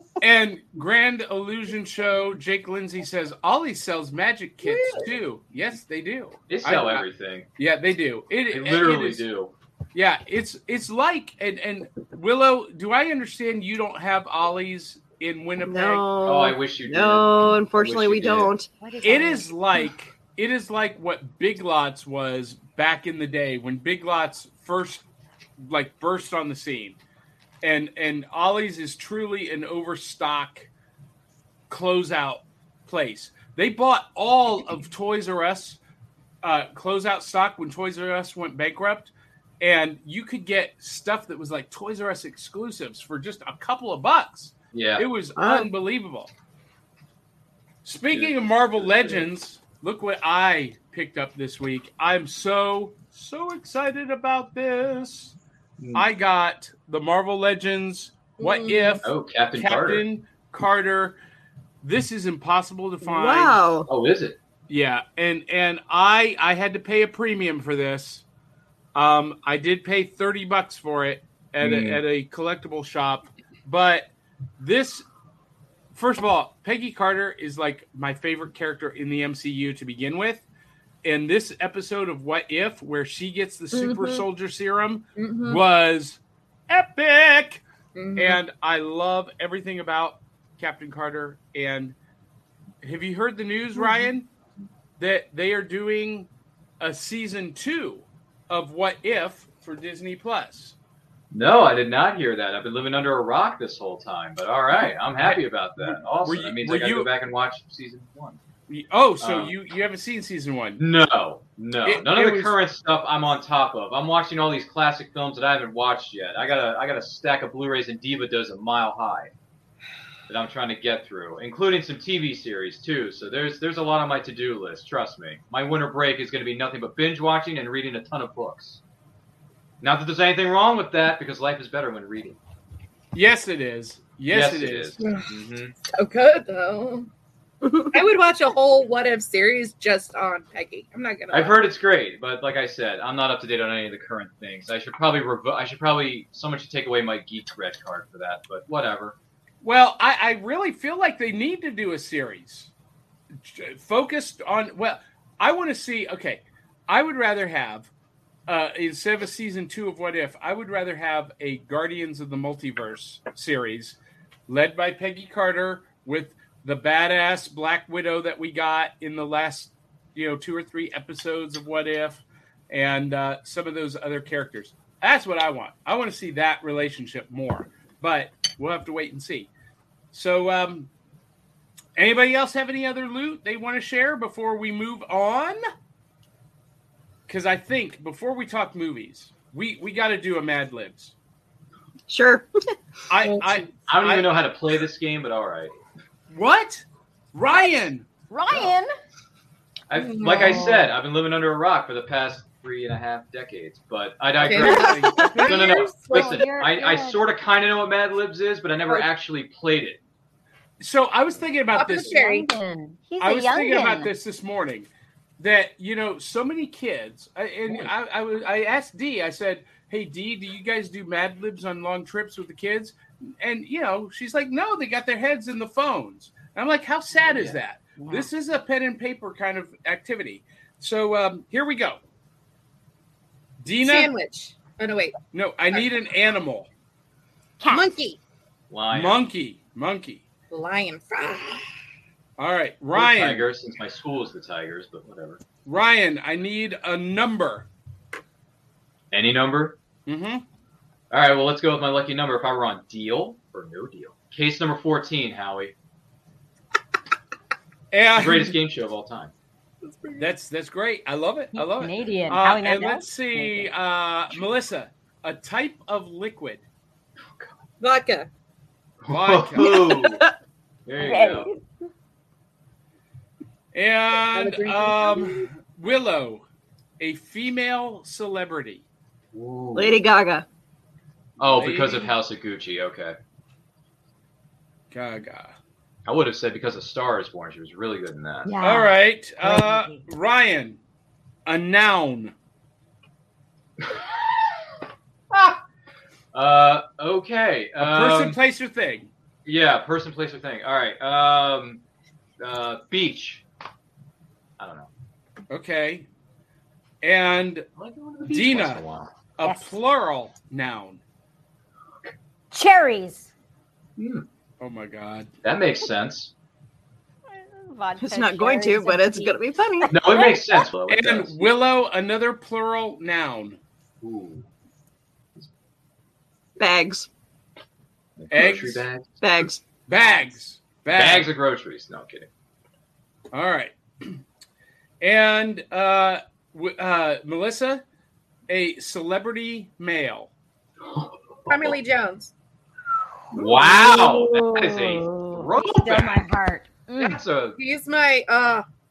And Grand Illusion Show. Jake Lindsay says Ollie sells magic kits too. Yes, they do. They sell I- I- everything. Yeah, they do. It, They it literally is- do. Yeah, it's it's like and and Willow. Do I understand you don't have Ollie's in Winnipeg? Oh, I No, wish you did. no, unfortunately you we did. don't. What is It that? is like it is like what Big Lots was back in the day when Big Lots first like burst on the scene. And and Ollie's is truly an overstock closeout place. They bought all of Toys R Us uh, closeout stock when Toys R Us went bankrupt, and you could get stuff that was like Toys R Us exclusives for just a couple of bucks. Yeah. It was Wow. unbelievable. Speaking of Marvel Legends, look what I picked up this week. I'm so, so excited about this. Mm. I got the Marvel Legends What Mm. If Oh, Captain, Carter. Captain Carter. This is impossible to find. Wow. Oh, is it? Yeah, and and I I had to pay a premium for this. Um, I did pay thirty bucks for it at Mm. a, at a collectible shop, but this, first of all, Peggy Carter is like my favorite character in the MCU to begin with, and this episode of What If, where she gets the super Mhm. soldier serum, Mhm. was epic Mhm. and I love everything about Captain Carter. And have you heard the news, Ryan, that they are doing a season two of What If for Disney Plus? No, I did not hear that. I've been living under a rock this whole time. But all right, I'm happy about that. Awesome. you- that means were I got to you- go back and watch season one. Oh, so Um, you you haven't seen season one? No, no, It- none of it the was- current stuff I'm on top of. I'm watching all these classic films that I haven't watched yet. I got a I got a stack of Blu-rays and Diva does a mile high that I'm trying to get through, including some TV series too. So there's there's a lot on my to-do list. Trust me, my winter break is going to be nothing but binge watching and reading a ton of books. Not that there's anything wrong with that, because life is better when reading. Yes, it is. Yes, it is. Mm-hmm. Mhm. So Oh, good though. I would watch a whole what if series just on Peggy. I'm not gonna. I've lie. heard it's great, but like I said, I'm not up to date on any of the current things. I should probably revo- I should probably someone should take away my geek red card for that, but whatever. Well, I, I really feel like they need to do a series J- focused on. Well, I want to see. Okay, I would rather have uh, instead of a season two of What If, I would rather have a Guardians of the Multiverse series led by Peggy Carter with the badass Black Widow that we got in the last you know two or three episodes of What If, and uh, some of those other characters. That's what I want. I want to see that relationship more, but we'll have to wait and see. So, um, anybody else have any other loot they want to share before we move on? Because I think before we talk movies, we we got to do a Mad Libs. Sure. I I I don't I- even know how to play this game, but all right. what Ryan? Ryan, I Like I No. said, I've been living under a rock for the past three and a half decades, but I digress. Okay. no, no, no. Well, Listen, you're- I, I you're- sort of kind of know what Mad Libs is, but I never Oh. actually played it. So I was thinking about Up in the this. chair. Very. Youngin. He's I a was youngin. thinking about this this morning that you know so many kids I- and I, I was I asked D I said hey D do you guys do Mad Libs on long trips with the kids and you know she's like no they got their heads in the phones and I'm like how sad is Yeah. that this is a pen and paper kind of activity so um, here we go Dina Sandwich. Oh no, wait. no I need an animal Cat. Monkey. Lion. monkey monkey Lion frog. all right Or Ryan Tiger, since my school is the Tigers, but whatever. Ryan I need a number Any number? hmm All right, well, let's go with my lucky number if I were on deal or no deal. Case number 14, Howie. The and greatest game show of all time. That's that's great. I love it. I love it. Canadian. Uh, Howie and Mandel? let's see, Canadian. uh, Melissa, a type of liquid. Vodka. Vodka. Whoa. There you Okay. go. Have a And drink. um, Willow, a female celebrity. Lady Gaga. Oh, because of House of Gucci. Okay. Gaga. I would have said because of Star is Born. She was really good in that. Yeah. All right. Uh, Ah, Great movie. Ryan, a noun. Uh, okay. Um, Person, place, or thing. yeah, person, place, or thing. All right. Um, uh, beach. I don't know. Okay. And I like going to the Dina. once in a while. a Yes. plural noun. Cherries. Hmm, Oh my God. that makes sense. Vodka, It's not going to, cherries, but and it's going to be funny. No, it makes sense. Though. It And does. Willow, another plural noun. Ooh. Bags. Like Eggs. grocery bags. Bags. Bags. Bags of groceries. No I'm kidding. All right. And uh, w- uh, Melissa, a celebrity male. Primarily Jones. Wow, that is a Ooh, still my throwback. heart. Mm. That's a He's my uh